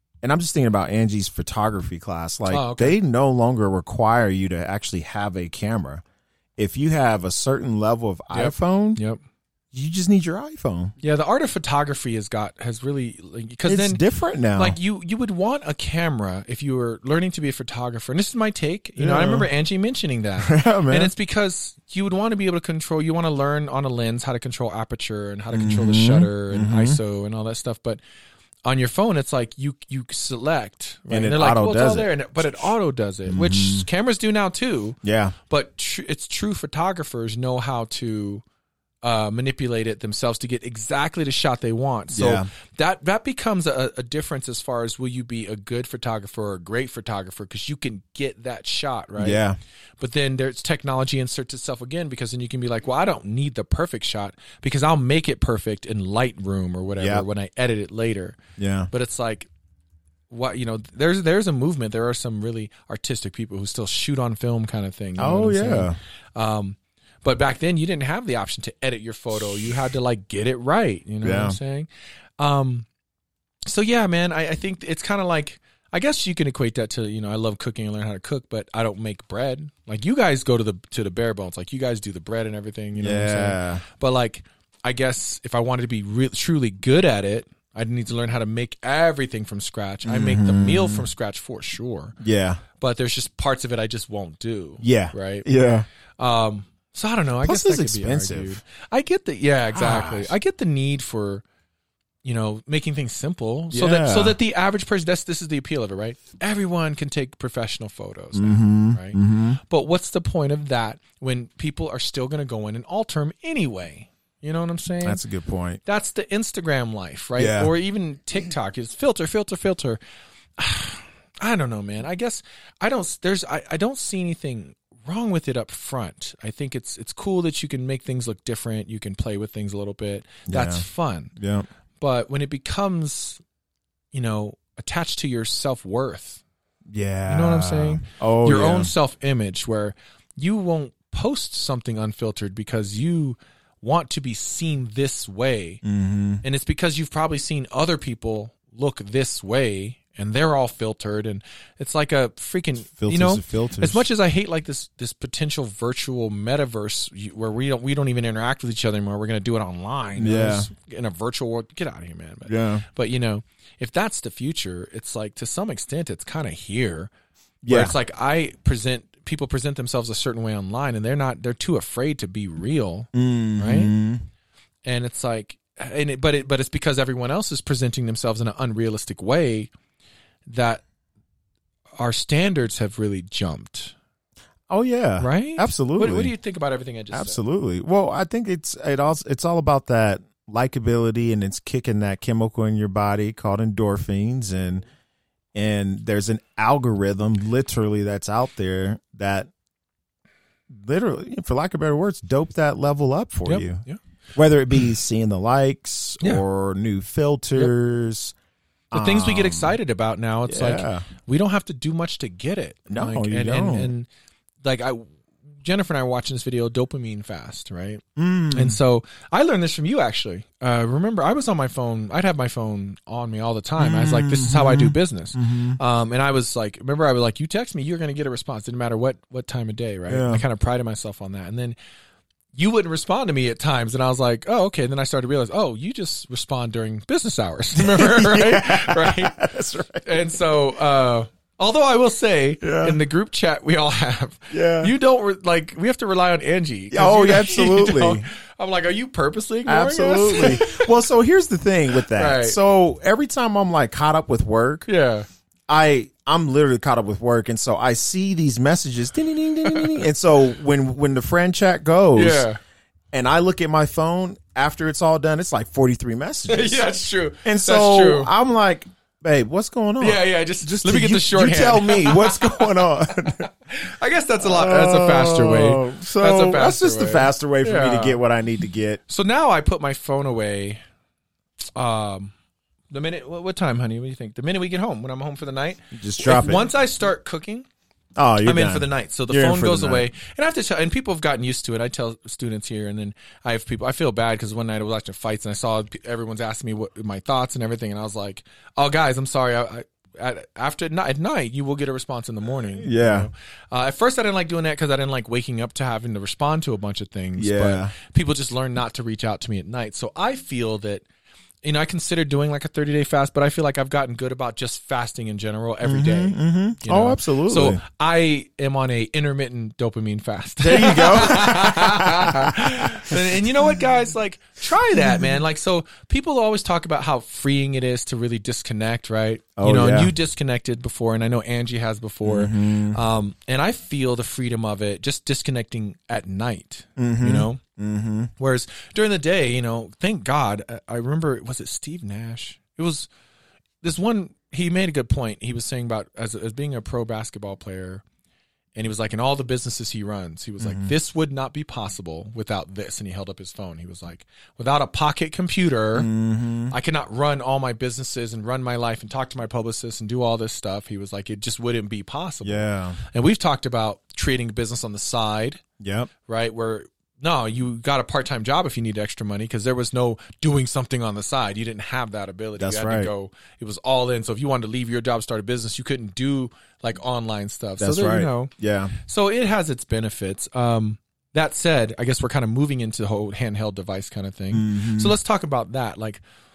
and I'm just thinking about Angie's photography class. Like, Oh, okay. they no longer require you to actually have a camera. If you have a certain level of Yep. iPhone, Yep. you just need your iPhone. Yeah, the art of photography has got has really because It's then different now. Like you, you would want a camera if you were learning to be a photographer. And this is my take. You know, I Yeah. remember Angie mentioning that, Yeah, man. and it's because you would want to be able to control. You want to learn on a lens how to control aperture and how to control Mm-hmm. the shutter and ISO and all that stuff. But on your phone, it's like you you select, right? And it they're like, auto well, it's all does it. Mm-hmm. there, and it- but it auto does it, which cameras do now too. yeah, But tr- it's true photographers know how to uh, manipulate it themselves to get exactly the shot they want. So Yeah. that that becomes a, a difference as far as will you be a good photographer or a great photographer because you can get that shot right. Yeah. But then there's technology inserts itself again because then you can be like, well, I don't need the perfect shot because I'll make it perfect in Lightroom or whatever Yeah. when I edit it later. Yeah. But it's like what you know there's there's a movement there are some really artistic people who still shoot on film kind of thing you know Oh what I'm saying? yeah. um but back then you didn't have the option to edit your photo you had to like get it right you know what Yeah. i'm saying um so yeah man i, I think it's kind of like i guess you can equate that to you know i love cooking and learn how to cook but i don't make bread like you guys go to the to the bare bones like you guys do the bread and everything you know what i'm saying Yeah. but like, I guess if I wanted to be real truly good at it, I'd need to learn how to make everything from scratch. I make the meal from scratch for sure, Yeah. but there's just parts of it I just won't do. Yeah. Right. Yeah. Um. So I don't know. I Plus guess that it's could expensive. Ah. Be argued. I get the yeah exactly. Gosh. I get the need for. You know, making things simple so that Yeah. so that the average person that's this is the appeal of it, right? Everyone can take professional photos, now, Mm-hmm. right? But what's the point of that when people are still going to go in and alter them anyway? You know what I'm saying? That's a good point. that's the Instagram life, right? Yeah. Or even TikTok is filter, filter, filter. I don't know, man. I guess I don't. There's I, I don't see anything wrong with it up front. I think it's it's cool that you can make things look different. You can play with things a little bit. That's Yeah. fun. Yeah. But when it becomes, you know, attached to your self worth, Yeah. you know what I'm saying? Oh, your yeah. own self image, where you won't post something unfiltered because you want to be seen this way Mm-hmm. and it's because you've probably seen other people look this way and they're all filtered and it's like a freaking Filters you know and filters. as much as i hate like this this potential virtual metaverse you- where we don't we don't even interact with each other anymore we're going to do it online you know, Yeah. it's in a virtual world get out of here man but, Yeah. but you know if that's the future it's like to some extent it's kind of here where Yeah. it's like i present people present themselves a certain way online and they're not they're too afraid to be real Mhm. and it's like and it, but it but it's because everyone else is presenting themselves in an unrealistic way that our standards have really jumped Oh yeah. right Absolutely. what, what do you think about everything i just said Absolutely. Well, I think it's it also it's all about that likability and it's kicking that chemical in your body called endorphins and and there's an algorithm literally that's out there that literally for lack of better words dope that level up for Yep, you yeah. whether it be seeing the likes Yeah. or new filters the things we get Um, excited about now it's yeah. like we don't have to do much to get it No, like, you and, don't. And, and like i jennifer and i were watching this video dopamine fast right Mm. And so I learned this from you actually. Uh, remember, I was on my phone. I'd have my phone on me all the time. I was like, "This is how I Mm-hmm. do business." Um, and I was like, "Remember, I was like, you text me, you're going to get a response. Didn't matter what what time of day, right?" Yeah. I kind of prided myself on that. And then you wouldn't respond to me at times, and I was like, "Oh, okay." And then I started to realize, "Oh, you just respond during business hours." Remember, right? Right that's right and so uh although i will say Yeah. in the group chat we all have Yeah. you don't re- like we have to rely on angie 'cause Oh, you- you absolutely. don't- i'm like are you purposely ignoring us? absolutely well so here's the thing with that Right. so every time i'm like caught up with work yeah I I'm literally caught up with work, and so I see these messages, ding, ding, ding, ding, ding, ding. and so when when the friend chat goes, yeah and I look at my phone after it's all done, it's like 43 messages, yeah that's true and that's so true I'm like, babe, what's going on? yeah yeah just just let me get you, the shorthand You tell me what's going on. i guess that's a lot that's a faster way Oh, So That's that's, a faster just way. the faster way for me Yeah. to get what I need to get. so now i put my phone away um the minute what, what time honey what do you think the minute we get home when i'm home for the night Just drop If it. once i start cooking oh, you're I'm in done. for the night. So the You're in phone for the goes night. away, and I have to tell. And people have gotten used to it. I tell students here, and then I have people. I feel bad because one night I was watching fights, and I saw p- everyone's asking me what my thoughts and everything, and I was like, "Oh, guys, I'm sorry. I, I at, after at night, at night, you will get a response in the morning." you Yeah. know? Uh, at first, I didn't like doing that because I didn't like waking up to having to respond to a bunch of things. Yeah. But people just learn not to reach out to me at night. So I feel that. You know, I consider doing like a 30 day fast, but I feel like I've gotten good about just fasting in general every day. you Oh, know? absolutely. So I am on a intermittent dopamine fast. there you go. and, and you know what, guys? Like, try that, Mm-hmm. man. Like, so people always talk about how freeing it is to really disconnect, right? Oh, you know, yeah. Mm-hmm. and you disconnected before, and I know Angie has before. Mm-hmm. Um, and I feel the freedom of it just disconnecting at night, you know? Whereas during the day, you know, thank God, I- I remember, was it Steve Nash? It was this one. He made a good point. He was saying about as, as being a pro basketball player, and he was like, in all the businesses he runs, he was like, this would not be possible without this. And he held up his phone. He was like, without a pocket computer, I cannot run all my businesses and run my life and talk to my publicist and do all this stuff. He was like, it just wouldn't be possible. Yeah. And we've talked about creating a business on the side Yep. right? Where no, you got a part time job if you need extra money because there was no doing something on the side. You didn't have that ability. That's you had right. to go. It was all in. So if you wanted to leave your job, start a business, you couldn't do like online stuff. That's so there, right. You know, Yeah. so it has its benefits. Um, that said, I guess we're kind of moving into the whole handheld device kind of thing. So let's talk about that. Like,